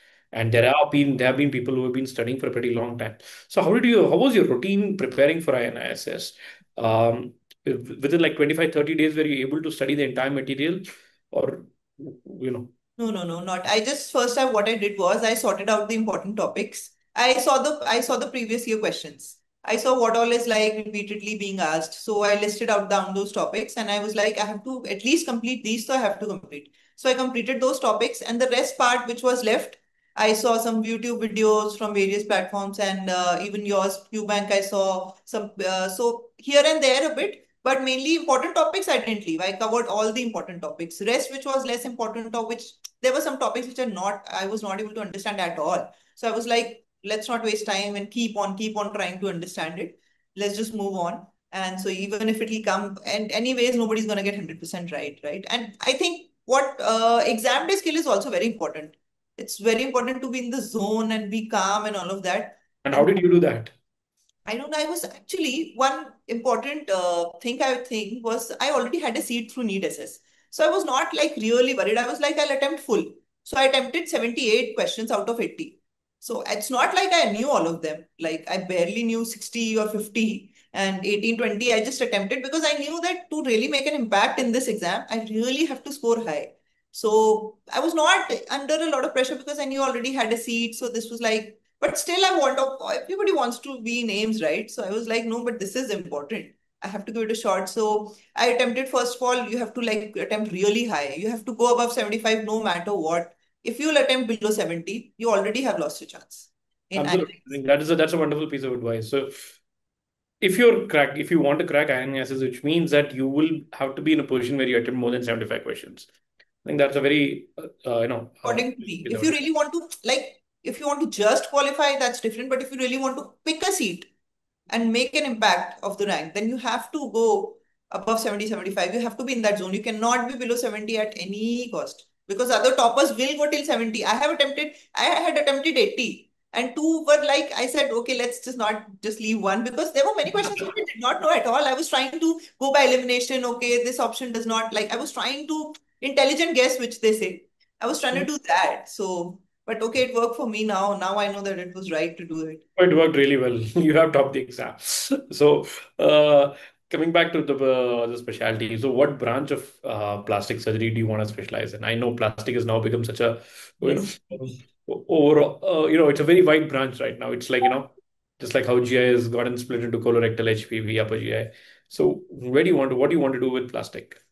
And there have been there have been people who have been studying for a pretty long time. So how did you how was your routine preparing for INISS um, within like 25 30 days were you able to study the entire material or you know? No no no not. I just first time what i did was i sorted out the important topics. I saw the i saw the previous year questions. I saw what all is like repeatedly being asked. So i listed out down those topics and i was like i have to at least complete these so i have to complete. So i completed those topics and the rest part which was left I saw some YouTube videos from various platforms and uh, even yours, QBank, I saw some. Uh, so here and there a bit, but mainly important topics I didn't leave. I covered all the important topics. Rest, which was less important, or which there were some topics which are not, I was not able to understand at all. So I was like, let's not waste time and keep on, keep on trying to understand it. Let's just move on. And so even if it will come, and anyways, nobody's going to get 100% right, right? And I think what uh, exam day skill is also very important it's very important to be in the zone and be calm and all of that. And how did you do that? I don't know. I was actually one important uh, thing I think was I already had a seat through NEET SS. So I was not like really worried. I was like, I'll attempt full. So I attempted 78 questions out of 80. So it's not like I knew all of them. Like I barely knew 60 or 50 and 18, 20. I just attempted because I knew that to really make an impact in this exam, I really have to score high. So I was not under a lot of pressure because I knew already had a seat. So this was like, but still I want to, everybody wants to be names, right? So I was like, no, but this is important. I have to give it a shot. So I attempted first of all, you have to like attempt really high. You have to go above 75 no matter what. If you'll attempt below 70, you already have lost your chance. Absolutely. I think that is a, that's a wonderful piece of advice. So if you're crack, if you want to crack INISS, which means that you will have to be in a position where you attempt more than 75 questions. I think that's a very, uh, you know. According to me, if you really want to, like, if you want to just qualify, that's different. But if you really want to pick a seat and make an impact of the rank, then you have to go above 70, 75. You have to be in that zone. You cannot be below 70 at any cost because other toppers will go till 70. I have attempted, I had attempted 80 and two were like, I said, okay, let's just not just leave one because there were many questions I did not know at all. I was trying to go by elimination. Okay, this option does not like, I was trying to intelligent guess, which they say. I was trying to hmm. do that. So, but okay, it worked for me now. Now I know that it was right to do it. It worked really well. You have topped the exam. So, uh, coming back to the uh, the specialty. So, what branch of uh, plastic surgery do you want to specialize in? I know plastic has now become such a you know overall uh, you know it's a very wide branch right now. It's like you know just like how GI has gotten split into colorectal, HPB, upper GI. So, where do you want to? What do you want to do with plastic?